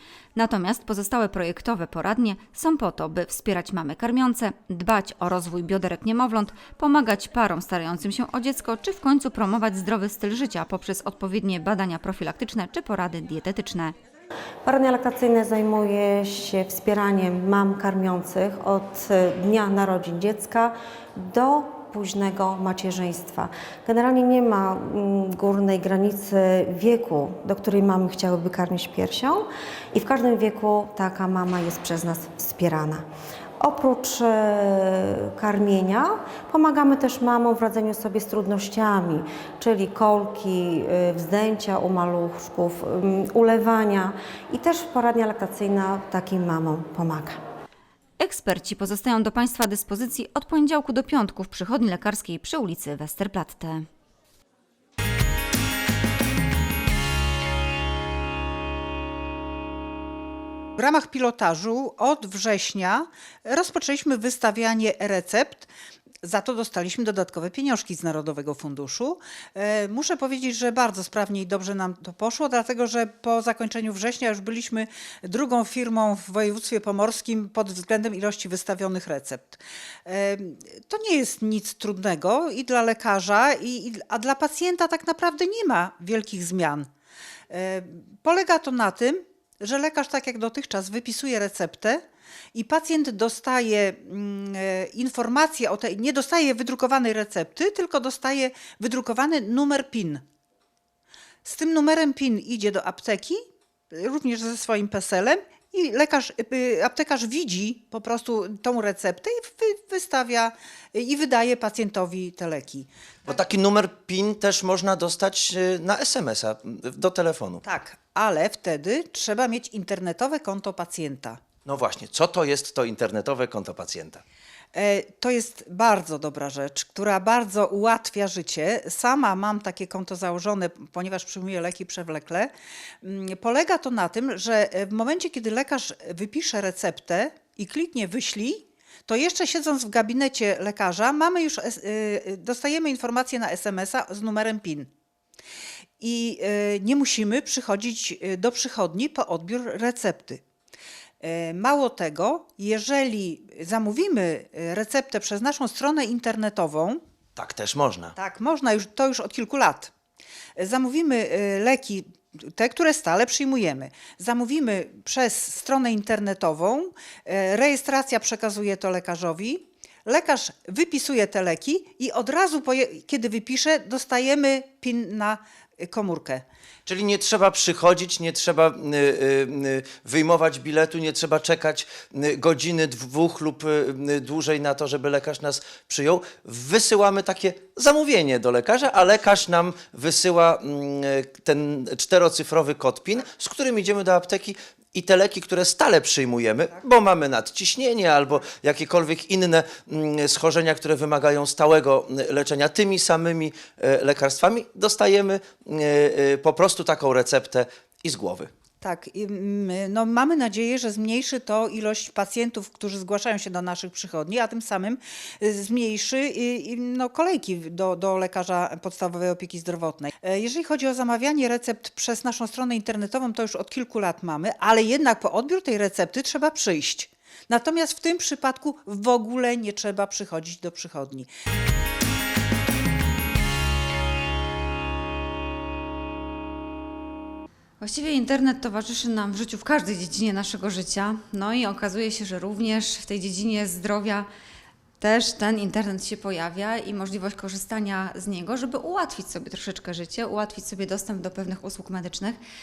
Natomiast pozostałe projektowe poradnie są po to, by wspierać mamy karmiące, dbać o rozwój bioderek niemowląt, pomagać parom starającym się o dziecko, czy w końcu promować zdrowy styl życia poprzez odpowiednie badania profilaktyczne czy porady dietetyczne. Poradnia laktacyjna zajmuje się wspieraniem mam karmiących od dnia narodzin dziecka do późnego macierzyństwa. Generalnie nie ma mm, górnej granicy wieku, do której mamy chciałyby karmić piersią i w każdym wieku taka mama jest przez nas wspierana. Oprócz e, karmienia pomagamy też mamom w radzeniu sobie z trudnościami, czyli kolki, e, wzdęcia u maluszków, ulewania i też poradnia laktacyjna takim mamom pomaga. Eksperci pozostają do Państwa dyspozycji od poniedziałku do piątku w przychodni lekarskiej przy ulicy Westerplatte. W ramach pilotażu od września rozpoczęliśmy wystawianie recept. Za to dostaliśmy dodatkowe pieniążki z Narodowego Funduszu. E, Muszę powiedzieć, że bardzo sprawnie i dobrze nam to poszło, dlatego że po zakończeniu września już byliśmy drugą firmą w województwie pomorskim pod względem ilości wystawionych recept. E, To nie jest nic trudnego i dla lekarza, i, a dla pacjenta tak naprawdę nie ma wielkich zmian. E, Polega to na tym, że lekarz, tak jak dotychczas, wypisuje receptę i pacjent dostaje mm, e, informację o tej, nie dostaje wydrukowanej recepty, tylko dostaje wydrukowany numer PIN. Z tym numerem PIN idzie do apteki, również ze swoim PESEL-em i lekarz, y, aptekarz widzi po prostu tą receptę i wy, wystawia y, i wydaje pacjentowi te leki. Bo taki numer PIN też można dostać y, na SMS-a y, do telefonu. Tak, ale wtedy trzeba mieć internetowe konto pacjenta. No właśnie, co to jest to internetowe konto pacjenta? E, To jest bardzo dobra rzecz, która bardzo ułatwia życie. Sama mam takie konto założone, ponieważ przyjmuję leki przewlekle. Mm, Polega to na tym, że e, w momencie, kiedy lekarz wypisze receptę i kliknie wyślij, to jeszcze siedząc w gabinecie lekarza, mamy już, y, dostajemy informację na SMS-a z numerem PIN. I e, nie musimy przychodzić e, do przychodni po odbiór recepty. E, Mało tego, jeżeli zamówimy e, receptę przez naszą stronę internetową, Tak też można. tak, można już, to już od kilku lat. E, Zamówimy leki, te, które stale przyjmujemy. Zamówimy przez stronę internetową, rejestracja przekazuje to lekarzowi. Lekarz wypisuje te leki i od razu, po je- kiedy wypisze, dostajemy PIN na komórkę. Czyli nie trzeba przychodzić, nie trzeba y, y, y, wyjmować biletu, nie trzeba czekać y, godziny, dwóch lub y, y, dłużej na to, żeby lekarz nas przyjął. Wysyłamy takie zamówienie do lekarza, a lekarz nam wysyła mm, y, ten czterocyfrowy kod PIN, z którym idziemy do apteki i te leki, które stale przyjmujemy, bo mamy nadciśnienie albo jakiekolwiek inne mm, schorzenia, które wymagają stałego mm, leczenia tymi samymi e, lekarstwami, dostajemy e, e, po prostu taką receptę i z głowy. Tak, no mamy nadzieję, że zmniejszy to ilość pacjentów, którzy zgłaszają się do naszych przychodni, a tym samym y, zmniejszy no, kolejki do, do lekarza podstawowej opieki zdrowotnej. E, Jeżeli chodzi o zamawianie recept przez naszą stronę internetową, to już od kilku lat mamy, ale jednak po odbiór tej recepty trzeba przyjść. Natomiast w tym przypadku w ogóle nie trzeba przychodzić do przychodni. Właściwie internet towarzyszy nam w życiu w każdej dziedzinie naszego życia. No i okazuje się, że również w tej dziedzinie zdrowia też ten internet się pojawia i możliwość korzystania z niego, żeby ułatwić sobie troszeczkę życie, ułatwić sobie dostęp do pewnych usług medycznych.